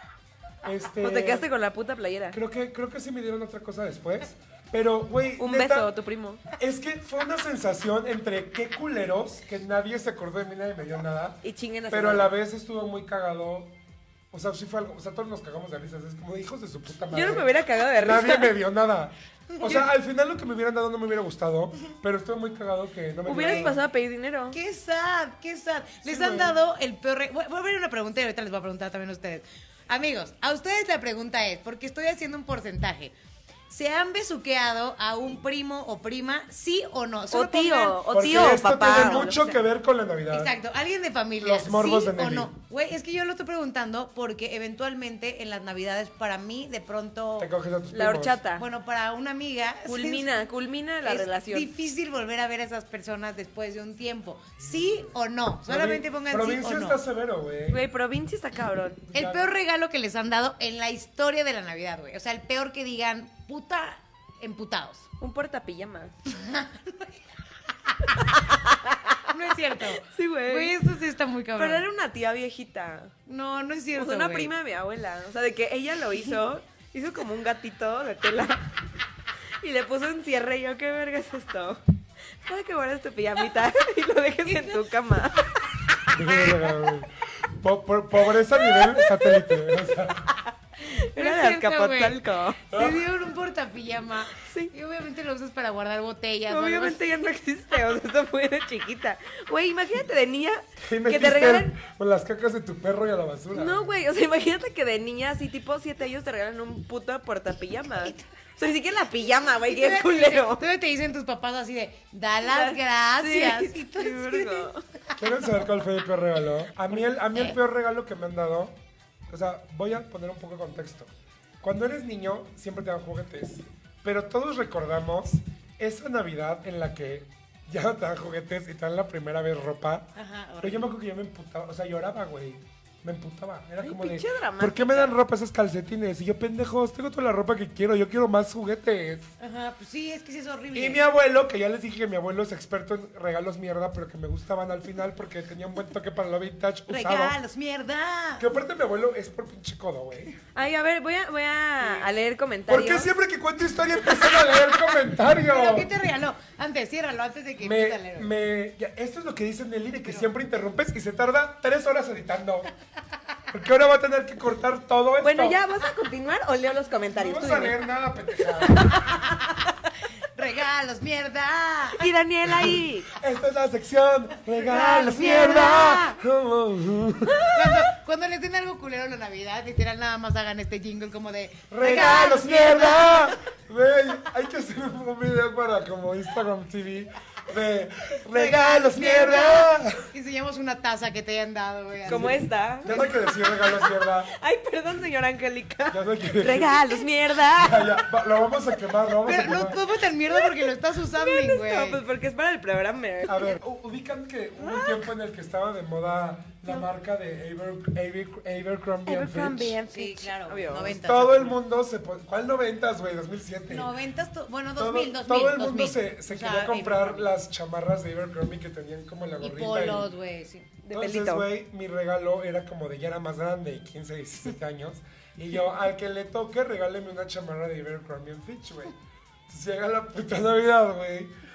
Este, O te quedaste con la puta playera. Creo que, creo que sí me dieron otra cosa después. Pero, güey, Un neta, beso, tu primo. Es que fue una sensación entre qué culeros, que nadie se acordó de mí, nadie me dio nada. Y chinguen a su Pero a madre. la vez estuvo muy cagado. O sea, sí fue algo. O sea, todos nos cagamos de risas. Es como hijos de su puta madre. Yo no me hubiera cagado de Nadie risa. me dio nada. O sea, al final lo que me hubieran dado no me hubiera gustado, pero estoy muy cagado que no me Hubieras dieron. pasado a pedir dinero. Qué sad, qué sad. Les Sí, han güey. dado el peor. re- Voy voy a abrir una pregunta y ahorita les voy a preguntar también a ustedes. Amigos, a ustedes la pregunta es, porque estoy haciendo un porcentaje. ¿Se han besuqueado a un primo o prima, sí o no? O Solo pongan- tío, o Porque tío, o esto papá. tiene o lo mucho sea. que ver con la Navidad. Exacto, alguien de familia. Los morbos ¿sí de Nelly. o no? Güey, es que yo lo estoy preguntando porque eventualmente en las navidades para mí de pronto... Te coges a tus La primos. horchata. Bueno, para una amiga... sí, Culmina, culmina la es relación. difícil volver a ver a esas personas después de un tiempo. ¿Sí o no? Provin- Solamente pongan sí Provincia o no. está severo, güey. Güey, provincia está cabrón. El peor regalo que les han dado en la historia de la Navidad, güey. O sea, el peor que digan, puta, emputados. Un portapijamas. No es cierto. Sí, güey. Güey, eso sí está muy cabrón. Pero era una tía viejita. No, no es O cierto. sea, una güey. prima de mi abuela. O sea, de que ella lo hizo. Hizo como un gatito de tela. Y le puso un cierre. Y yo, ¿qué verga es esto? Para que guardes tu pijamita y lo dejes en tu cama. Po- po- Pobreza a nivel satélite. o sea. No Era es de cierto, güey. Azcapotzalco. Te dieron un portapijama. Sí. Y obviamente lo usas para guardar botellas. o algo Obviamente ya no existe. O sea, esto fue de chiquita. Güey, imagínate de niña Y que metiste te regalen. Con las cacas de tu perro y a la basura. No, güey, o sea, imagínate que de niña así tipo 7 años te regalan un puto portapijama. O sea, ni siquiera la pijama, güey, que Todavía es te dicen- culero. Todavía te dicen tus papás así de, da las gracias. Sí, Y tú así de- vergo. ¿Quieren saber cuál fue mi peor regalo? A mí, el, a mí el peor regalo que me han dado, o sea, voy a poner un poco de contexto. Cuando eres niño, siempre te dan juguetes. Pero todos recordamos esa Navidad en la que ya no te dan juguetes y te dan la primera vez ropa. Ajá, Pero yo me acuerdo que yo me emputaba, o sea, lloraba, güey. Me emputaba. Era Ay, como de. pinche ¿Por qué me dramática. dan ropa esos calcetines? Y yo, pendejos, tengo toda la ropa que quiero. Yo quiero más juguetes. Ajá, pues sí, es que sí es horrible. Y mi abuelo, que ya les dije que mi abuelo es experto en regalos mierda, pero que me gustaban al final porque tenía un buen toque para la vintage usado. Regalos, mierda. Que aparte mi abuelo es por pinche codo, güey. Ay, a ver, voy a, voy a, a leer comentarios. ¿Por qué siempre que cuento historia empiezan a leer comentarios? ¿Pero qué te regaló? Antes, ciérralo, antes de que empiece a Me, leer. me, ya, esto es lo que dice Nelly, de que siempre interrumpes y se tarda tres horas editando. Porque ahora va a tener que cortar todo esto. Bueno, ya, ¿vas a continuar o leo los No comentarios? vamos Tú a dime. leer nada, pendejada. Regalos, mierda. Y Daniel ahí. Esta es la sección regalos Regalos, mierda. mierda. Oh, oh. Cuando, cuando les den algo culero en la Navidad, literal, nada más hagan este jingle como de ¡Regalos, mierda! Güey, hay que hacer un video para como Instagram TV de ¡Regalos, mierda! Y enseñamos una taza que te hayan dado, güey. así. Como esta. Ya no hay que decir regalos, mierda. Ay, perdón, señora Angélica. Ya no hay que decir. Regalos, mierda. Ya, ya, va- lo vamos a quemar, lo vamos a Pero no quemar. no fue tan mierda porque lo estás usando, Vean esto, pues güey. porque es para el programa. A ver, u- ubican que hubo un tiempo en el que estaba de moda la marca de Abercr- Abercr- Abercrombie and Fitch. Sí, claro. Obvio. 90. Todo el mundo se pone... ¿Cuál noventas, güey? 2007. 90, to- bueno, Todo, 2000, 2000. todo el mundo 2000. se, se O sea, quería comprar Abercrombie. las chamarras de Abercrombie que tenían como la Y gorrita. polos, güey, sí. De Entonces, pelito. güey, mi regalo era como de ya era más grande, 15, 17 años. Y yo, al que le toque, regáleme una chamarra de Abercrombie and Fitch, güey. Entonces llega la puta Navidad, güey.